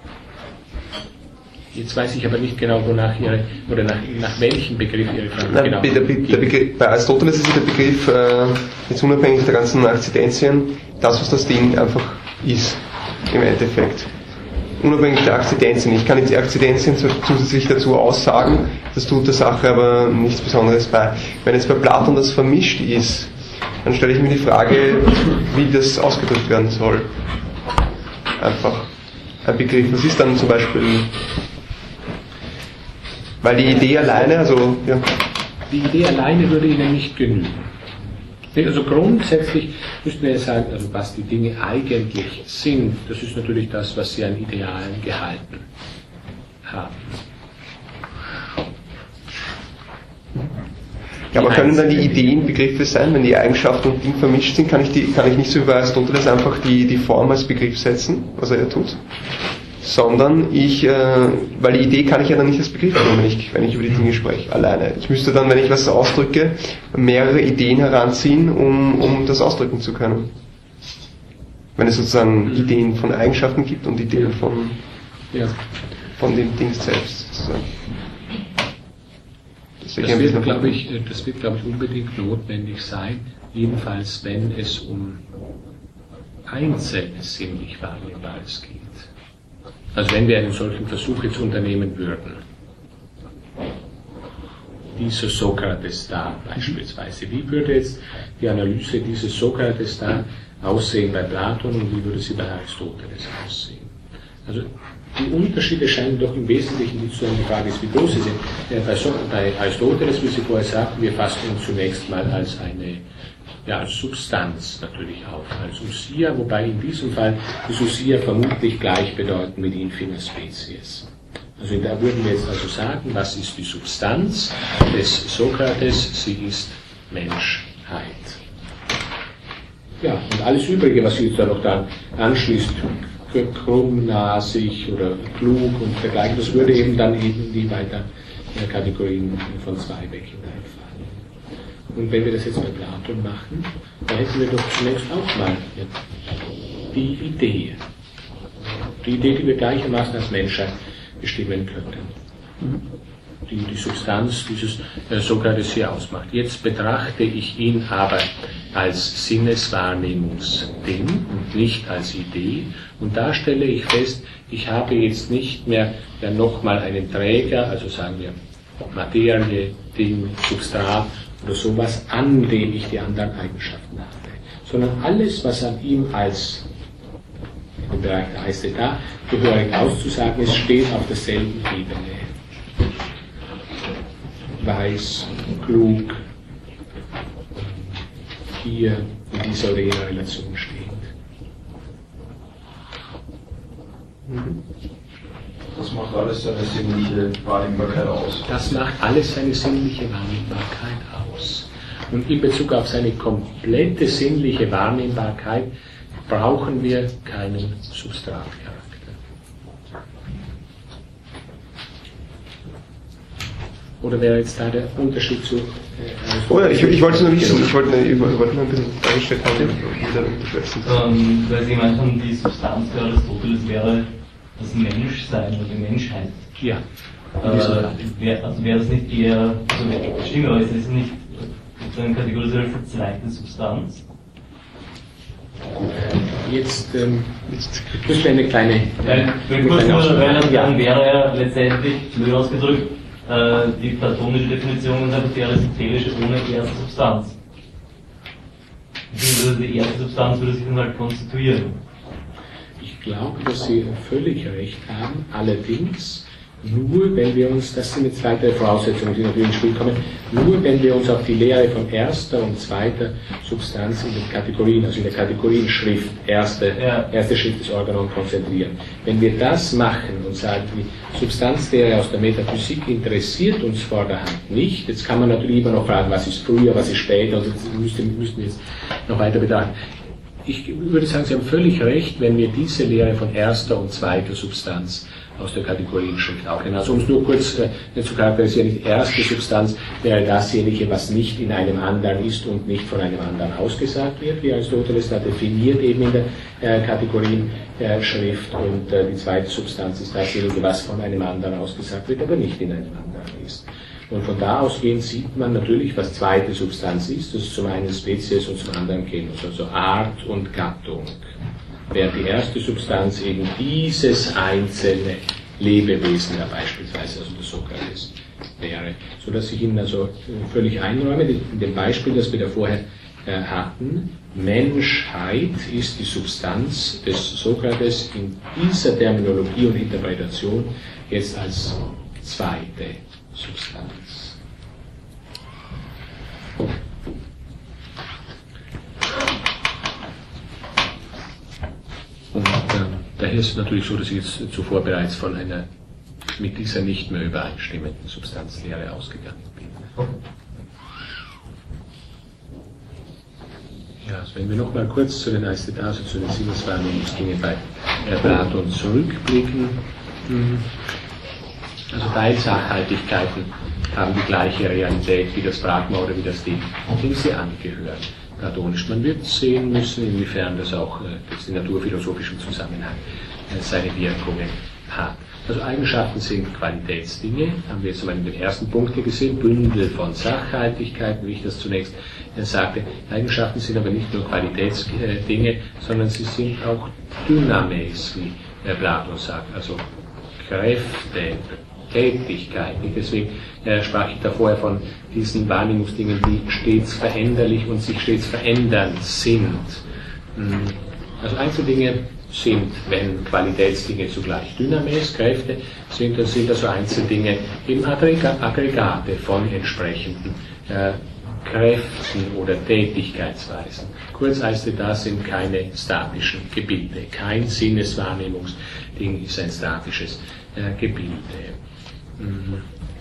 Jetzt weiß ich aber nicht genau, wonach Ihre, oder nach, nach welchem Begriff Ihre Frage Nein, genau der, der Begriff, Bei Aristoteles ist der Begriff, äh, jetzt unabhängig der ganzen Akzidenzien, das, was das Ding einfach ist, im Endeffekt. Unabhängig der Akzidenzien. Ich kann jetzt die Akzidenzien zusätzlich dazu aussagen, das tut der Sache aber nichts Besonderes bei. Wenn jetzt bei Platon das vermischt ist, dann stelle ich mir die Frage, wie das ausgedrückt werden soll. Einfach ein Begriff. Was ist dann zum Beispiel weil die Idee alleine, also ja. Die Idee alleine würde Ihnen nicht genügen. Also grundsätzlich müssten wir sagen, also was die Dinge eigentlich sind, das ist natürlich das, was sie an Idealen gehalten haben. Ja, aber können dann die Ideen Begriffe sein, wenn die Eigenschaften und Ding vermischt sind, kann ich, die, kann ich nicht so über Aristoteles einfach die, die Form als Begriff setzen, was er ja tut, sondern ich, äh, weil die Idee kann ich ja dann nicht als Begriff nehmen, wenn ich, wenn ich über die Dinge spreche, alleine. Ich müsste dann, wenn ich was ausdrücke, mehrere Ideen heranziehen, um, um das ausdrücken zu können. Wenn es sozusagen Ideen von Eigenschaften gibt und Ideen von, Ja. von dem Ding selbst. Sozusagen. Deswegen Das ein wird, glaube ich, äh, das wird, glaube ich, unbedingt notwendig sein, jedenfalls wenn es um einzelnes sinnlich Wahrnehmbares geht. Also wenn wir einen solchen Versuch jetzt unternehmen würden, dieser Sokrates da beispielsweise, wie würde jetzt die Analyse dieses Sokrates da aussehen bei Platon und wie würde sie bei Aristoteles aussehen? Also die Unterschiede scheinen doch im Wesentlichen die zu sein. Die Frage ist, wie groß sie sind. Bei Aristoteles, wie Sie vorher sagten, wir fassen ihn zunächst mal als eine ja, als Substanz natürlich auf, als Usia, wobei in diesem Fall ist Usia vermutlich gleichbedeutend mit Infina Species. Also da würden wir jetzt also sagen, was ist die Substanz des Sokrates? Sie ist Menschheit. Ja, und alles Übrige, was sich jetzt da noch dann anschließt, krummnasig oder klug und dergleichen, das würde eben dann eben die weiter äh, Kategorien von zwei weg hineinfallen. Und wenn wir das jetzt bei Platon machen, dann hätten wir doch zunächst auch mal die Idee. Die Idee, die wir gleichermaßen als Menschheit bestimmen könnten. Die, die Substanz dieses äh, Sokrates hier ausmacht. Jetzt betrachte ich ihn aber als Sinneswahrnehmungsding und nicht als Idee. Und da stelle ich fest, ich habe jetzt nicht mehr ja, nochmal einen Träger, also sagen wir Materie, Ding, Substrat oder sowas, an dem ich die anderen Eigenschaften habe. Sondern alles, was an ihm als im Bereich der Eiste da gehörig auszusagen ist, steht auf derselben Ebene. Weiß, klug, hier in dieser oder jener Relation stehend. Das macht alles seine sinnliche Wahrnehmbarkeit aus. Das macht alles seine sinnliche Wahrnehmbarkeit aus. Und in Bezug auf seine komplette sinnliche Wahrnehmbarkeit brauchen wir keinen Substratcharakter. Oder wäre jetzt da der Unterschied zu. Äh, Oh ja, ich, ich wollte nur wissen, ich wollte, ich wollte nur ein bisschen dargestellt haben. Ähm, weil Sie gemeint haben, die Substanz für Aristoteles wäre das Menschsein oder die Menschheit. Ja. Äh, wär, also wäre das nicht eher, also stimmt, aber ist das nicht sozusagen kategorisiert als verzweigte Substanz? Jetzt, ähm, jetzt wir eine kleine. Weil, eine kurz nur, Ausnahme- dann, wäre ja letztendlich, blöd ausgedrückt, äh, die platonische Definition unserer die aristotelische ohne erste Substanz. Beziehungsweise die erste Substanz würde sich dann halt konstituieren. Ich glaube, dass Sie völlig recht haben. Allerdings nur, wenn wir uns, das sind jetzt weitere Voraussetzungen, die natürlich ins Spiel kommen, nur wenn wir uns auf die Lehre von erster und zweiter Substanz in den Kategorien, also in der Kategorienschrift, erste, Ja. erste Schrift des Organon konzentrieren. Wenn wir das machen und sagen, die Substanzlehre aus der Metaphysik interessiert uns vorderhand nicht, jetzt kann man natürlich immer noch fragen, was ist früher, was ist später, und das müssten, müssten wir jetzt noch weiter betrachten ich würde sagen, Sie haben völlig recht, wenn wir diese Lehre von erster und zweiter Substanz aus der Kategorienschrift auch nehmen. Also um es nur kurz äh, zu charakterisieren, die erste Substanz wäre dasjenige, was nicht in einem anderen ist und nicht von einem anderen ausgesagt wird, wie Aristoteles da definiert eben in der äh, Kategorienschrift. und äh, die zweite Substanz ist dasjenige, was von einem anderen ausgesagt wird, aber nicht in einem anderen ist. Und von da ausgehend sieht man natürlich, was zweite Substanz ist. Das ist zum einen Spezies und zum anderen Genus, also Art und Gattung. Während die erste Substanz eben dieses einzelne Lebewesen, ja beispielsweise also der Sokrates wäre. So dass ich Ihnen also äh, völlig einräume, in dem Beispiel, das wir da vorher äh, hatten, Menschheit ist die Substanz des Sokrates in dieser Terminologie und Interpretation jetzt als zweite Substanz. Daher ist es natürlich so, dass ich jetzt zuvor bereits von einer mit dieser nicht mehr übereinstimmenden Substanzlehre ausgegangen bin. Ja, also wenn wir nochmal kurz zu den also zu den Sinneswahrnehmungsdingen bei Platon zurückblicken. Hm. Also Teilsachhaltigkeiten haben die gleiche Realität wie das Pragma oder wie das Ding, dem sie angehören. Platonisch. Man wird sehen müssen, inwiefern das auch äh, das in naturphilosophischem Zusammenhang äh, seine Wirkungen hat. Also Eigenschaften sind Qualitätsdinge, haben wir jetzt einmal in den ersten Punkt hier gesehen, Bündel von Sachhaltigkeiten, wie ich das zunächst äh, sagte. Eigenschaften sind aber nicht nur Qualitätsdinge, sondern sie sind auch Dynames, wie Platon sagt, also Kräfte, Tätigkeit. Deswegen äh, sprach ich da vorher von diesen Wahrnehmungsdingen, die stets veränderlich und sich stets verändern sind. Hm. Also Einzeldinge sind, wenn Qualitätsdinge zugleich Dynames, Kräfte sind, dann sind also Einzeldinge eben Aggregate von entsprechenden äh, Kräften oder Tätigkeitsweisen. Kurz heißt das sind keine statischen Gebilde. Kein Sinneswahrnehmungsding ist ein statisches äh, Gebilde. Mhm.